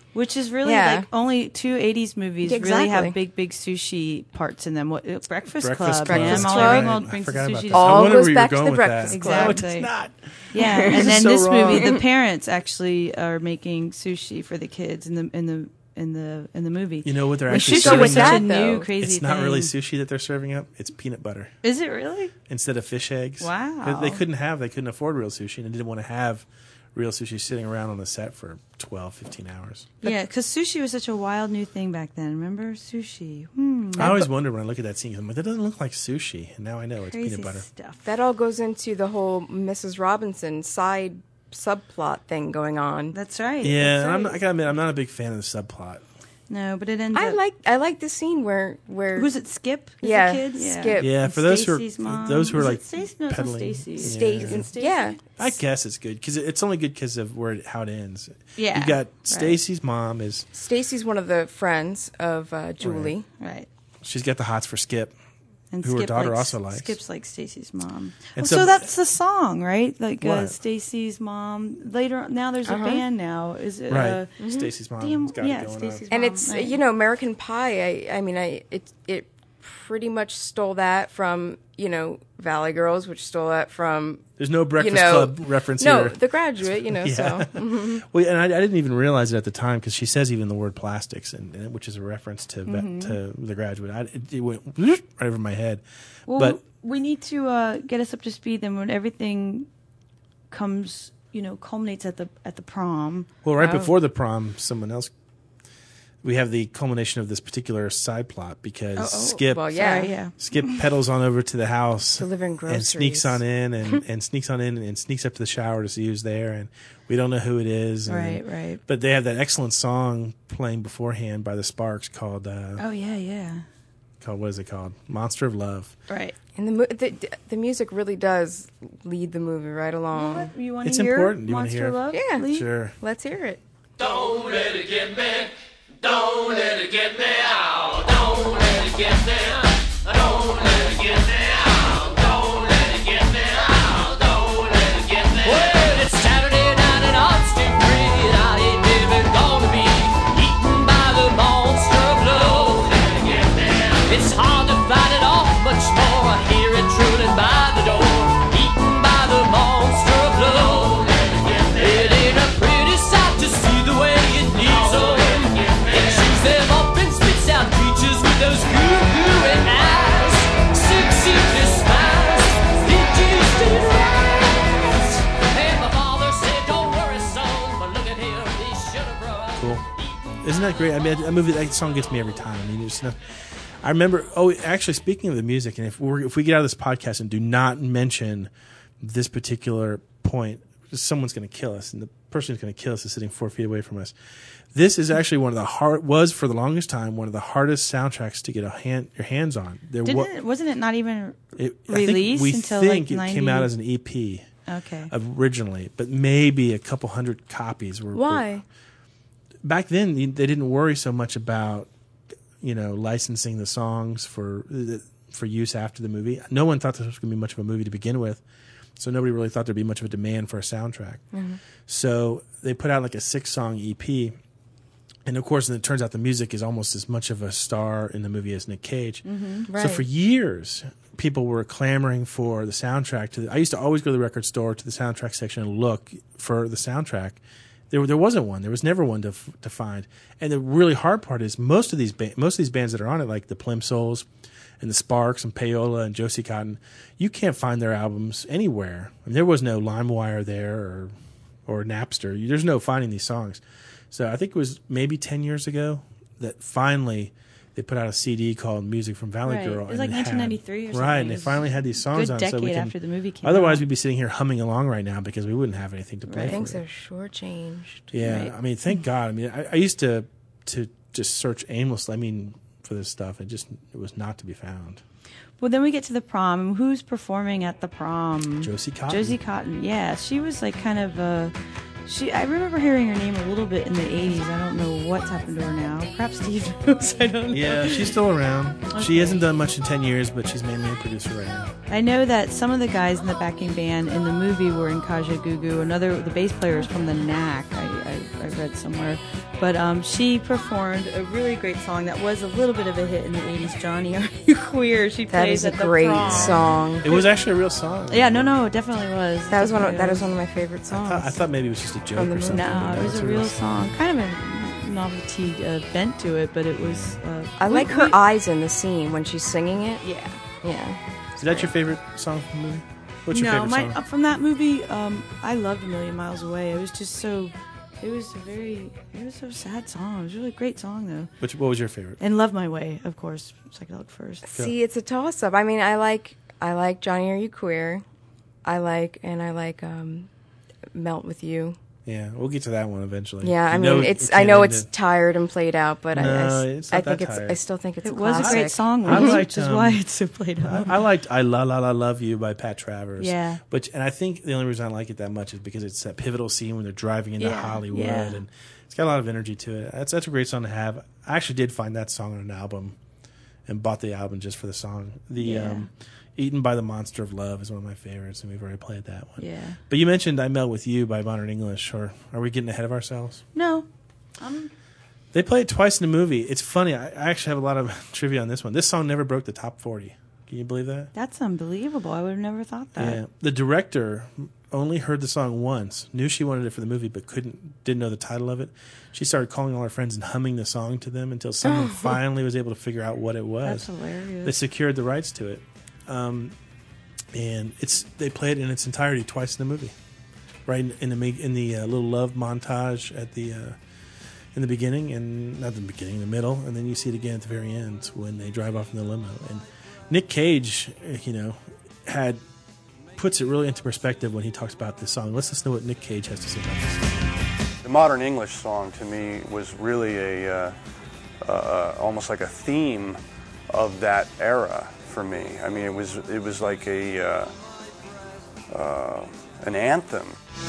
which is really Yeah. like only two '80s movies really Exactly. have big, big sushi parts in them. What uh, Breakfast, Breakfast Club, Club, man, Breakfast Molly Ringwald Club. Right. I brings the forgot about sushi. this. I All wondered goes where you were back to going the with that. Breakfast Club. No, it Exactly. does not. Yeah, This and is then so this movie, wrong. the parents actually are making sushi for the kids in the in the in the in the movie. You know what they're Which actually is serving such up? a new crazy. It's not thing. really sushi that they're serving up. It's peanut butter. Is it really? instead of fish eggs. Wow. They, they couldn't have, they couldn't afford real sushi and they didn't want to have real sushi sitting around on the set for 12, 15 hours. yeah, because sushi was such a wild new thing back then. Remember sushi? Hmm. I always wonder when I look at that scene, 'cause I'm like, that doesn't look like sushi. And now I know it's peanut butter. That all goes into the whole Mrs. Robinson side subplot thing going on. That's right. Yeah, and I'm not, I gotta admit, I'm not a big fan of the subplot. no, but it ends. I up- like I like the scene where where Who's it? Skip? Is it yeah, kid? Yeah. Skip. Yeah, for those Stacy's who are mom. those who are Is it like Stacy? No, it's not peddling, Stacy. Yeah. Stacy. Yeah. I guess it's good because it's only good because of where it, how it ends. Yeah, you got right. Stacy's mom is Stacy's one of the friends of uh, Julie. Right. she's got the hots for Skip, And who her Skip daughter likes- also likes. Skip's like Stacy's mom. And Oh, so- so, that's the song, right? Like uh, What? Stacy's mom. Later, on- now there's a Uh-huh. band. Now is it Right. Uh, Mhm. Stacy's mom's damn- got it yeah, going on. Stacy's and mom, it's Oh, right. you know American Pie. I I mean I it it pretty much stole that from you know Valley Girls, which stole that from. There's no Breakfast you know, Club reference no, here. The Graduate, you know. Yeah. So mhm. Mm-hmm. Well, and I, I didn't even realize it at the time because she says even the word plastics, and, and which is a reference to va- Mhm. to the graduate. I, it, it went right over my head, Well, but we need to uh, get us up to speed. Then when everything comes, you know, culminates at the at the prom. Well, right before the prom, someone else. We have the culmination of this particular side plot because Oh, oh, Skip, well, yeah. Sorry, yeah. Skip pedals on over to the house, delivering and sneaks groceries. on in and, and sneaks on in and sneaks up to the shower to see who's there, and we don't know who it is. and- Right, right. But they have that excellent song playing beforehand by the Sparks called uh, Oh yeah, yeah. called what is it called? Monster of Love. Right. And the, mu- the the music really does lead the movie right along. You wanna It's hear important. You wanna Monster hear it? Love? Yeah. Lee? Sure. Let's hear it. Don't let it get me. Don't let it get me out. Don't let it get me out. Don't let it get me out. Don't let it get me out. Don't let it get me out. Well, it's Saturday night and I'm still great. I ain't even gonna be eaten by the monster of love. It's hard to fight it off much more. I hear it drooling by the door. Eaten by the monster of love. It ain't a pretty sight to see the way it needs them. It chews them up and spits out creatures with those goo gooing eyes. Six sickness smiles. It just ain't right. And my father said, Don't worry, son, but look at here, he should have brought. Cool. Isn't that great? I mean, that movie, that song gets me every time. I mean, there's no, I remember. Oh, actually, speaking of the music, and if we are if we get out of this podcast and do not mention this particular point, someone's going to kill us, and the person who's going to kill us is sitting four feet away from us. This is actually one of the hard was for the longest time one of the hardest soundtracks to get a hand your hands on. There Didn't wa- it, wasn't it not even it- I think released we until think like it 90? came out as an EP Okay. originally, but maybe a couple hundred copies were were- Why? back then they they didn't worry so much about you know licensing the songs for for use after the movie. No one thought this was going to be much of a movie to begin with, so nobody really thought there'd be much of a demand for a soundtrack. Mhm. So they put out like a six song EP, and of course, and it turns out the music is almost as much of a star in the movie as Nick Cage. Mhm. So Right. for years, people were clamoring for the soundtrack. To the, I used to always go to the record store to the soundtrack section and look for the soundtrack. There, there wasn't one. There was never one to f- to find. And the really hard part is most of these ba- most of these bands that are on it, like the Plimsolls and the Sparks and Payola and Josie Cotton, you can't find their albums anywhere. And there was no LimeWire there or or Napster. You- There's no finding these songs. So I think it was maybe ten years ago that finally they put out a CD called "Music from Valley Right. Girl." It was and like had- 1993 or something. Right, It and they was finally had these songs good on, so we decade can. after the movie came otherwise, out. we'd be sitting here humming along right now because we wouldn't have anything to play. I for think you. so. Shortchanged. Yeah, Right. I mean, Mm-hmm. thank God. I mean, I, I used to to just search aimlessly. I mean, for this stuff, it just it was not to be found. Well, then we get to the prom. Who's performing at the prom? Josie Cotton. Josie Cotton. Yeah, she was like kind of a. She. I remember hearing her name a little bit in the '80s. I don't know what's happened to her now. Perhaps Steve knows. I don't know. Yeah, she's still around. Okay. She hasn't done much in ten years, but she's mainly a producer right now. I know that some of the guys in the backing band in the movie were in Kaja Gugu. Another, the bass player is from the Knack. I, I, I read somewhere, but um, she performed a really great song that was a little bit of a hit in the '80s. Johnny, are you queer? She That plays is a at the great prom. song. It was actually a real song. Yeah, no, no, it definitely was. That was one. Of, Definitely that was. is one of my favorite songs. I thought maybe it was just a joke the or movie. something. No, but it was it's a real song. Kind of a novelty uh, bent to it, but it was. Uh, I we- like her we- eyes in the scene when she's singing it. Yeah. Yeah. Is that your favorite song from the movie? What's your no, favorite my, uh, song? From that movie, um, I loved A Million Miles Away. It was just so. It was a very. It was a sad song. It was a really great song though. Which, what was your favorite? And Love My Way, of course, psychedelic first. See, it's a toss up. I mean, I like I like Johnny Are You Queer. I like and I like um, Melt with You. Yeah, we'll get to that one eventually. Yeah, I You know mean, it- it's it I can't know end it's in- tired and played out, but I, I s- No, it's not I think that it's I tired. still think it's It a was a great classic. song, I liked, which is um, why it's so played out. I, I liked "I La La La Love You" by Pat Travers. Yeah. which and I think the only reason I like it that much is because it's that pivotal scene when they're driving into Yeah, Hollywood, yeah. and it's got a lot of energy to it. That's that's a great song to have. I actually did find that song on an album, and bought the album just for the song. The Yeah. um, "Eaten by the Monster of Love" is one of my favorites, and we've already played that one. Yeah. But you mentioned "I Melt with You" by Modern English, or are we getting ahead of ourselves? No, I'm They play it twice in the movie. It's funny. I, I actually have a lot of trivia on this one. This song never broke the top forty. Can you believe that? That's unbelievable. I would have never thought that. Yeah. The director only heard the song once, knew she wanted it for the movie, but couldn't didn't know the title of it. She started calling all her friends and humming the song to them until someone finally was able to figure out what it was. That's hilarious. They secured the rights to it, um, and it's they play it in its entirety twice in the movie, right in, in the ma- in the uh, little love montage at the. Uh, in the beginning and not the beginning, the middle, and then you see it again at the very end when they drive off in the limo. And Nick Cage, uh, you know, had puts it really into perspective when he talks about this song. Let's listen to what Nick Cage has to say about this. The modern English song to me was really a uh, uh, almost like a theme of that era for me. I mean, it was it was like a uh, uh, an anthem.